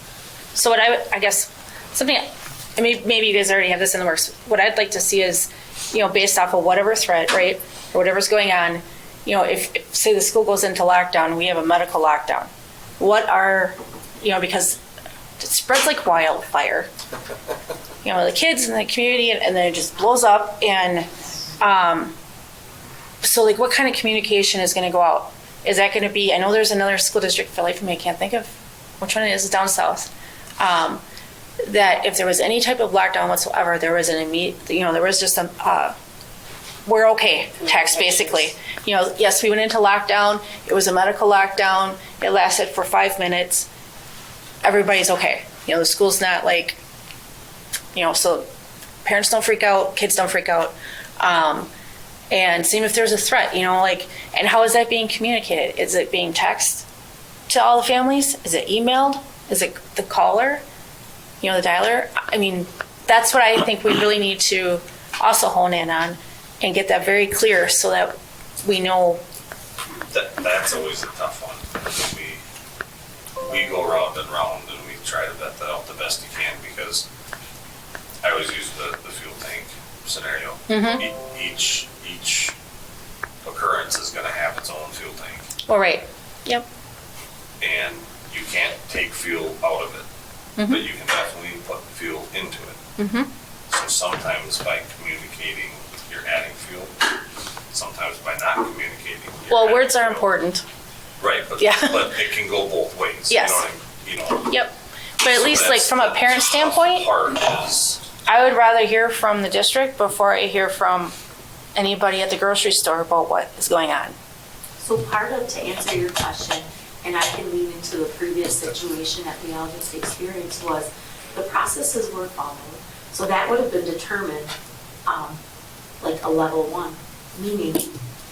So what I would, I guess, something, I mean, maybe you guys already have this in the works. What I'd like to see is, you know, based off of whatever threat, right, or whatever's going on, you know, if, if, say the school goes into lockdown, we have a medical lockdown. What are, you know, because it spreads like wildfire. You know, the kids and the community, and, and then it just blows up. And um, so, like, what kind of communication is going to go out? Is that going to be? I know there's another school district for life of me. I can't think of which one it is. It's down south. Um, that if there was any type of lockdown whatsoever, there was an immediate. You know, there was just some. Uh, we're okay. Text basically. You know, yes, we went into lockdown. It was a medical lockdown. It lasted for five minutes everybody's okay. You know, the school's not like, you know, so parents don't freak out, kids don't freak out. Um, and same if there's a threat, you know, like, and how is that being communicated? Is it being text to all the families? Is it emailed? Is it the caller? You know, the dialer? I mean, that's what I think we really need to also hone in on and get that very clear so that we know, That, that's always a tough one. because We, we go round and round and we try to vet that out the best you can because I always use the, the fuel tank scenario. E- each, each occurrence is gonna have its own fuel tank all right, yep, and you can't take fuel out of it, but you can definitely put fuel into it. So sometimes by communicating, you're adding fuel. Sometimes by not communicating. you're well, adding words are fuel. important, Right, but, Yeah. but it can go both ways. Yes. You know, what I- you know. yep. But at least like That's from a the parent tough standpoint, Part is, I would rather hear from the district before I hear from anybody at the grocery store about what is going on. So part of, to answer your question, and I can lean into the previous situation that we all just experienced, was the processes were followed. So that would have been determined, um, like a level one, meaning